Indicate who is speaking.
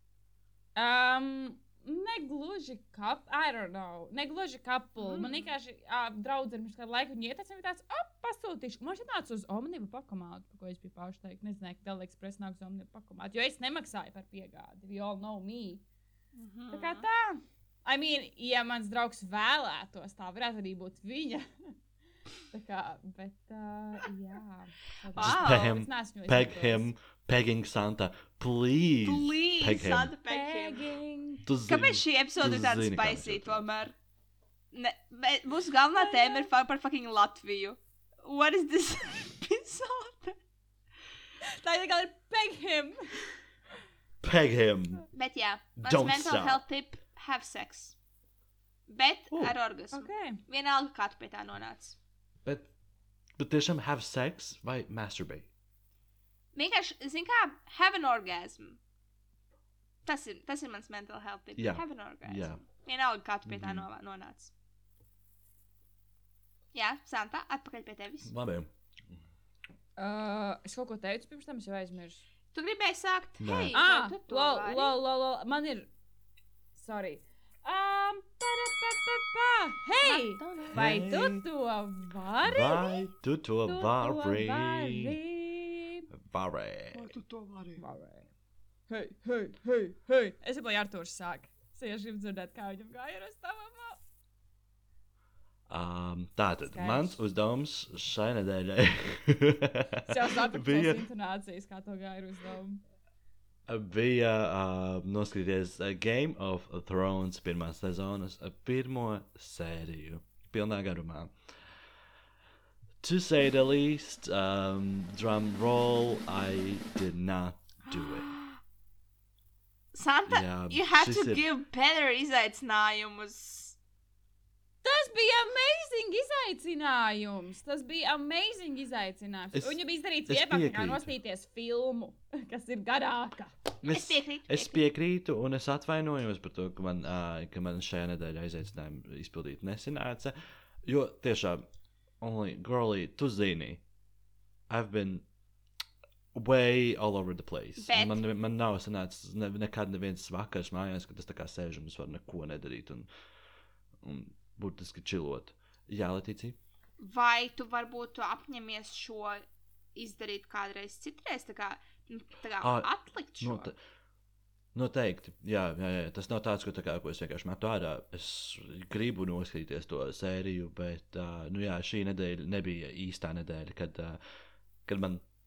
Speaker 1: Um, negluži kap, I don't know, negluži kapulu. Mm. Man vienkārši uh, draudzene pirms kāda laika viņa ieteica, viņa tāds, ap, pasūtīšu. Man šeit nāca uz Omniva pakomātu, par ko es biju pauši teikt. Nezināju, ka AliExpress nāk uz Omniva pakomātu, jo es nemaksāju par piegādi. You all know me.
Speaker 2: Mhm.
Speaker 1: Tā kā tā. I mean, ja mans draugs vēlētos, tā varētu arī būt viņa. tā kā, bet, uh, jā.
Speaker 2: Wow.
Speaker 3: Just peg him, peg him, pegging Santa. Please.
Speaker 2: Please,
Speaker 3: peg him.
Speaker 2: Santa peg him.
Speaker 1: Pegging.
Speaker 3: Tu zini.
Speaker 2: Kāpēc šī epizode ir tāda
Speaker 3: mēs
Speaker 2: tomēr? Ne, bet mūsu galvenā tēma ir fa- par fucking Latviju. What is this episode?
Speaker 1: Tā ir ir peg him.
Speaker 3: Peg him.
Speaker 2: Bet jā, mans
Speaker 3: Don't
Speaker 2: mental
Speaker 3: stop.
Speaker 2: health tip - have sex. Bet
Speaker 3: Ooh.
Speaker 2: ar orgasmu.
Speaker 1: Okay.
Speaker 2: Vienalga, kā tu pie tā nonāc.
Speaker 3: Bet, bet tiešām have sex vai masturbate?
Speaker 2: Vienkārši, zini kā, have an orgasm. Tas ir, tas ir mans mental health tip.
Speaker 3: Jā.
Speaker 2: Have an orgasm.
Speaker 3: Jā.
Speaker 2: Vienalga, kā tu pie tā
Speaker 3: Mhm.
Speaker 2: no, nonāc. Jā, Santa, atpakaļ pie tevis.
Speaker 3: Labi.
Speaker 1: Uh, es kaut ko teicu pirms tam, es jau aizmirsu.
Speaker 2: Tu gribēji sākt?
Speaker 3: Nē.
Speaker 2: Hei,
Speaker 1: Ah, lol, lol, lol, lol. Man ir. Sorry. Um, pa, pa, pa, pa. Hei! Vai tu to vari?
Speaker 3: Vai tu to
Speaker 1: Tu to
Speaker 3: vari?
Speaker 1: vari?
Speaker 3: Vari.
Speaker 1: Vari. Hei, hei, hei, hei. Es jau biju Artūrs sāk. Jau gribu dzirdēt, kā viņam gāja ar tavam.
Speaker 3: Um, tātad
Speaker 1: Skaidrs.
Speaker 3: mans uzdevums šai nedēļai
Speaker 1: Es jau sapratu
Speaker 3: bija,
Speaker 1: intonācijas, kā to gāja ar uzdevumu.
Speaker 3: Bija uh, noskatīties uh, Game of Thrones pirmās sezonas uh, pirmo sēriju. Pilnā garumā. To say the least, um, drum roll, I did not do it.
Speaker 2: Santa,
Speaker 3: Jā,
Speaker 2: you have
Speaker 3: šis
Speaker 2: to
Speaker 3: ir-
Speaker 2: give better izaicinājumus.
Speaker 1: Tas bija amazing izaicinājums. Tas bija amazing izaicinājums.
Speaker 3: Es-
Speaker 1: Es, Viņa bija
Speaker 3: es
Speaker 1: nekā
Speaker 3: piekrītu.
Speaker 1: nostīties filmu, kas ir garāka.
Speaker 2: Es piekrītu.
Speaker 3: Es piekrītu, un es atvainojos par to, ka man, uh, ka man šajā nedēļā izaicinājumu izpildīt nesanāca. Jo tiešām, only girly, tu zini, I've been way all over the place.
Speaker 2: Bet-
Speaker 3: Man, man nav sanācis ne, nekad neviens vakars mājās, kad es tā kā sēžu un es varu neko nedarīt un, un burtiski čilot. Jā, Latīcija?
Speaker 2: Vai tu varbūt apņemies šo izdarīt kādreiz citreiz, tā kā, nu, tā kā
Speaker 3: Ā,
Speaker 2: atlikt šo?
Speaker 3: Note noteikti. Jā, jā, jā, tas nav tāds, ko, tā kā, ko es vienkārši metu ārā. Es gribu noskatīties to sēriju, bet uh, nu, jā, šī nedēļa nebija īstā nedēļa, kad, uh, kad man